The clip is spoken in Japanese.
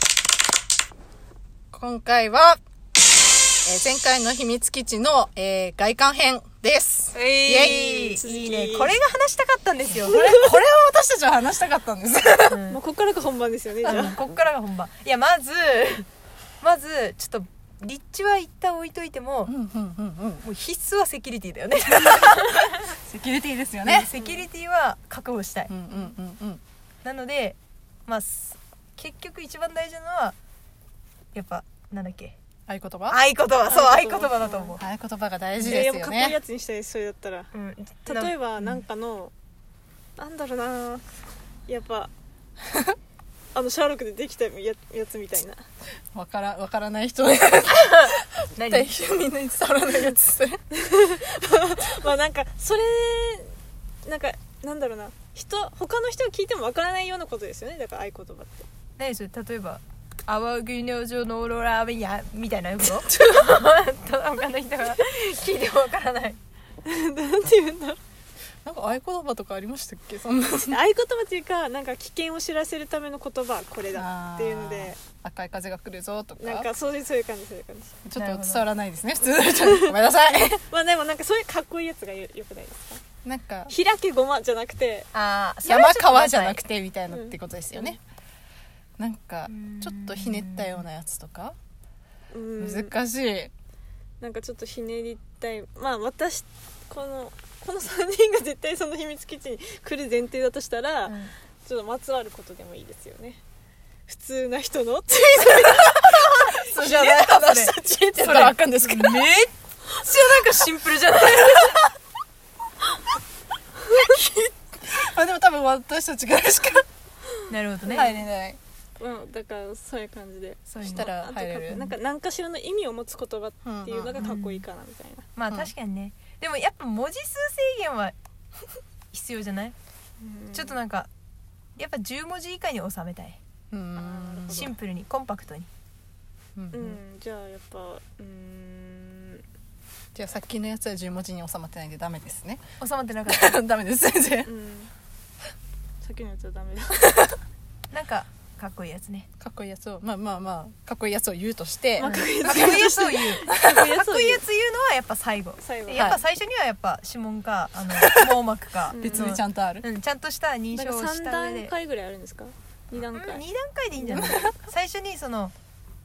今回は、えー前回の秘密基地の、えー外観編です。えいイエイいいね続きこれが話したかったんですよこれ、これは私たちは話したかったん です。もうここからが本番ですよねじゃあこっからが本番いやまずまずちょっと立地は一旦置いといても、うんうんうんうん。もう必須はセキュリティだよねセキュリティですよ ね。セキュリティは確保したい、うんうんうんうん。なのでまあす結局一番大事なのはやっぱなんだっけ合言葉合言葉そう合合言言葉葉だと思う、合言葉が大事いやいでやすよもうかっこいいねや。つにしたいですそれだったらうん、例えばなんかのなんだろうなやっぱ あのシャーロックでできたややつみたい なわから、わからない人に何対してみんなに伝わらないやつですね。まあなんかそれなんかなんだろうな人他の人が聞いてもわからないようなことですよねだから合言葉って何それ例えば「淡国の城のオーロラみや」みたい なこと他の人が聞いてもわからない なんて言うんだろう なんか合言葉とかありましたっけそんな。 合言葉っていうかなんか危険を知らせるための言葉はこれだっていうので 赤い風が来るぞとか。なんかそういうそういう感じそういう感じちょっなるとほど伝わらないですね。普通 の人に。ごめんなさい。まあでもなんかそういうかっこいいやつがよよくないですかなんか、開けごまじゃなくてああ山川じゃなくててみたいなってことですよね。なんかうん、ちょっとひねったようなやつとか。うん難しい。なんかちょっとひねりたいまあ私このこの3人が絶対その秘密基地に来る前提だとしたら、んちょっとまつわることでもいいですよね普通な人のってそうじゃない私たちって言ったらわかんですけど。めっちゃなんかシンプル じゃないまあでも多分私たちぐらいしかなるほどね、入れない。うんだからそういう感じでそうそいしうたのらあとか入れる。なんか何かしらの意味を持つ言葉っていうのがかっこいいかなみたいな、まあうん確かにね、でもやっぱ文字数制限は必要じゃない、うんちょっとなんかやっぱ10文字以下に収めたいうんシンプルにコンパクトにうんううんんじゃあやっぱうんじゃあさっきのやつは10文字に収まってないんでダメですね収まってなかっ たダメです先生うん さっきのやつはダメだなんかかっこいいやつねかっこいいやつをまあまあまあかっこいいやつを言うとして、まあかっこいいかやっつこ いいやつを言うかっかっこいいやつ言うのはやっぱ最後最後でやはっぱい最初にはやっぱ指紋かあ の網膜かうん別にちゃんとある、うんちゃんとした認なん証かをし3た上段で階ぐらいあるんですか2段階、うん二段階でいいんじゃ ない最初にその